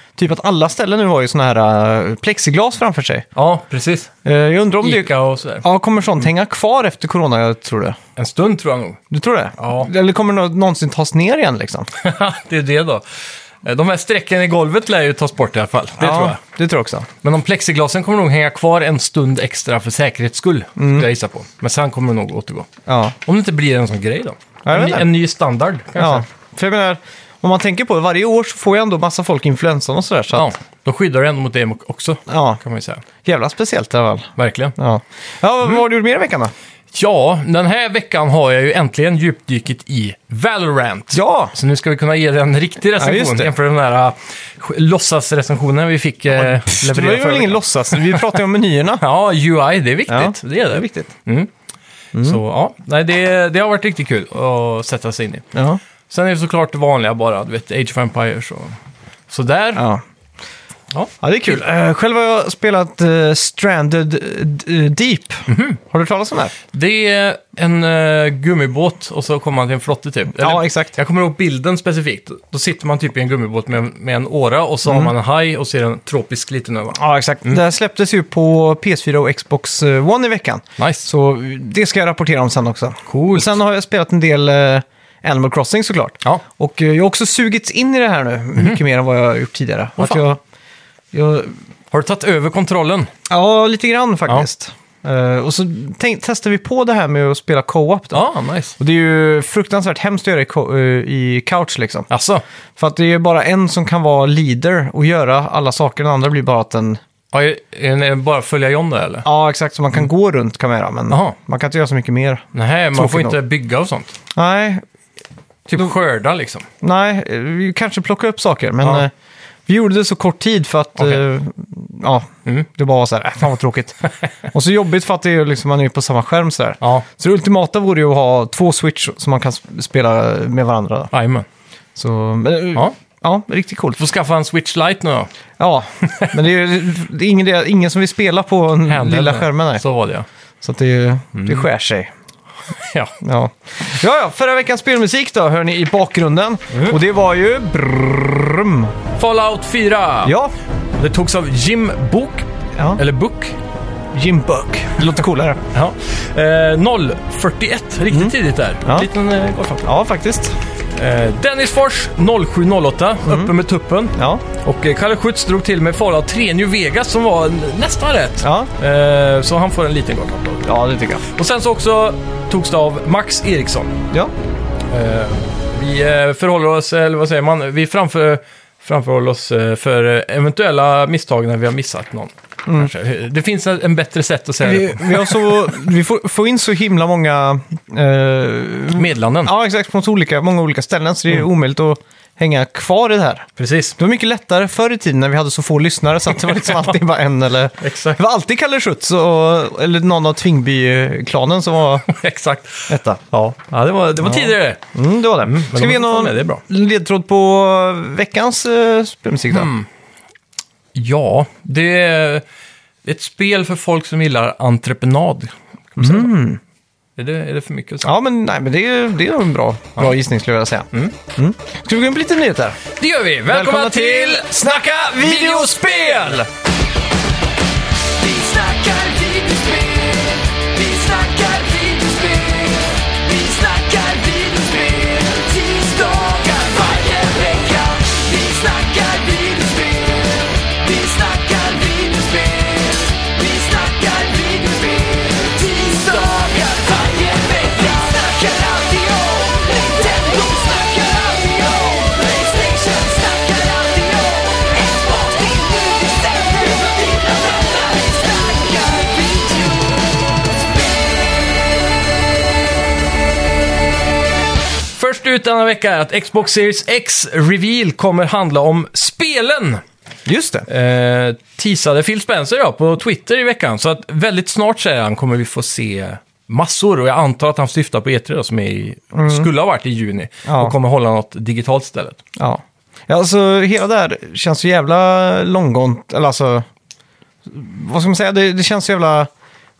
Typ att alla ställen nu har ju såna här eh, plexiglas framför sig. Ja, precis. Eh, Jag undrar om det... Ica och sådär. Ja, kommer sånt hänga kvar efter corona, jag tror det. En stund tror jag nog. Du tror det? Ja. Eller kommer det någonsin tas ner igen liksom? det är det då. Eh, De här strecken i golvet lär ju tas bort i alla fall. Det ja, tror jag. Det tror jag också. Men de plexiglasen kommer nog hänga kvar en stund extra för säkerhets skull, Mm. skulle jag gissa på. Men sen kommer det nog återgå. Ja. Om det inte blir en sån grej då. Jag vet En, ny- inte. en ny standard kanske. ja. Ja. För jag menar, om man tänker på det, varje år så får ju ändå massa folk influensan och sådär. Så att, Då skyddar det ändå mot det också, ja. kan man ju säga. jävla speciellt i alla fall. Verkligen. Ja. ja, Mm. vad har du gjort mer i veckan då? Ja, den här veckan har jag ju äntligen djupdykt i Valorant. Ja! Så nu ska vi kunna ge den en riktig Ja, just recension det. jämfört med den där äh, låtsasrecensionen vi fick Det eh, var leverera ju förra väl ingen veckan. låtsas, vi pratade ju om menyerna. Ja, UI, det är viktigt. Ja, det är det. viktigt. Så ja, nej, det, det har varit riktigt kul att sätta sig in i. Ja. Sen är det såklart det vanliga bara, du vet, Age of Empires och sådär. Ja. Ja. Ja. ja, det är kul. Eh, själv har jag spelat eh, Stranded eh, Deep. Mhm. Har du hört talas om det? här? Det är en eh, gummibåt och så kommer man till en flotte typ. Ja, exakt. Jag kommer ihåg bilden specifikt. Då sitter man typ i en gummibåt med, med en åra och så Mm. har man en haj och ser en tropisk liten ö. Ja, exakt. Det här släpptes ju på PS4 och Xbox eh, One i veckan. Nice. Så det ska jag rapportera om sen också. Coolt. Och sen har jag spelat en del eh, Animal Crossing såklart. Ja. Mhm. Och eh, jag har också sugits in i det här nu, mycket mer än vad jag har gjort tidigare. Åh, att fan. jag, jag, Har du tagit över kontrollen? ja, lite grann faktiskt. Eh, och så tänk, testar vi på det här med att spela co-op då. Ja, nice. Och det är ju fruktansvärt hemskt att göra i, co- eh, i couch liksom. Alltså, För att det är ju bara en som kan vara leader och göra alla saker. Den andra blir bara att den... har jag- är det bara att följa John där eller? Ja, exakt. Så man kan gå runt kan man göra, men Mm. Jaha. man kan inte göra så mycket mer. Nej, man Tråkigt får inte bygga och sånt. Nej, Typ skörda liksom. Nej, eh, vi kanske plocka upp saker, men Ja. eh, vi gjorde det så kort tid för att Okej. eh, ja, Mm. det bara var så här, äh, fan vad tråkigt. och så jobbigt för att det är liksom, man är på samma skärm så där. Ja, Så det ultimata vore ju att ha två switch som man kan sp- spela med varandra. jajamän. Så, men, eh, ja. Ja. riktigt coolt. Du får skaffa en Switch Lite nu då. Ja, men det är, ju- det är ingen, det- ingen som vill spela på den Handheld. lilla skärmen. Nej. Så, Så Mm. var det ja. att det, det skär sig. ja. Ja. ja, ja, förra veckans spelmusik då, hör ni i bakgrunden. Mm. Och det var ju... Brrrrum. Fallout 4! Ja. Det togs av Jim Book, ja. eller Book, Jim Buck. Det låter coolare. ja. eh, 041, riktigt tidigt där. Mm. Ja. Liten eh, golfplatta. ja, faktiskt. eh, Dennis Fors, 0708, Mm. uppe med tuppen. Ja. Och eh, Kalle Schütz drog till med Fallout 3 New Vegas som var n- nästan rätt. Ja. Eh, så han får en liten golfapplåd. ja, det tycker jag. Och sen så också togs det av Max Eriksson. Ja, Eh, vi eh, förhåller oss, eller vad säger man, vi framför, framförhåller oss eh, för eh, eventuella misstag när vi har missat någon. Kanske. Det finns en, en bättre sätt att säga Mm. det vi, på. vi, har så, vi får, får in så himla många... Eh, Medlanden. ja, exakt. Från så olika, många olika ställen, så det är Mm. omöjligt att hänga kvar i det här. Precis. Det var mycket lättare förr i tiden när vi hade så få lyssnare, så att det var liksom alltid bara en eller... Exakt. Det var alltid Kalle Schütz och, eller någon av Tvingby-klanen som var Exakt. etta. Ja, ja det var, det var tidigare. Mm, det var det. men Ska de vi ge får ta med, det är någon bra. ledtråd på veckans eh, spelmusik då? Ja, det är ett spel för folk som gillar entreprenad. kan man säga. Mm. Är, det, är det för mycket att säga? Ja, men, nej, men det, är, det är nog en bra, bra gissning skulle jag vilja säga. Mm. Ska vi gå in på lite nyheter? Det gör vi! Välkomna, Välkomna till till Snacka videospel! Vi snackar videospel, vi snackar videospel, vi snackar videospel, tisdagar varje vecka. Vi snackar videospel, vi snackar videospel, vi snackar videospel, tisdagar varje vecka. Vi snackar alltid om Nintendo, snackar alltid om Playstation, snackar alltid om Xbox, till nu december. ut denna vecka är att Xbox Series X Reveal kommer handla om spelen. Just det. Eh, teasade Phil Spencer ja, på Twitter i veckan. Så att väldigt snart, säger han, kommer vi få se massor. Och jag antar att han syftar på E3 då, som är i, skulle ha varit i juni. Mm. Ja. Och kommer hålla något digitalt istället. Ja. ja, alltså hela det här känns så jävla långgångt. Eller alltså, vad ska man säga? Det, det känns så jävla...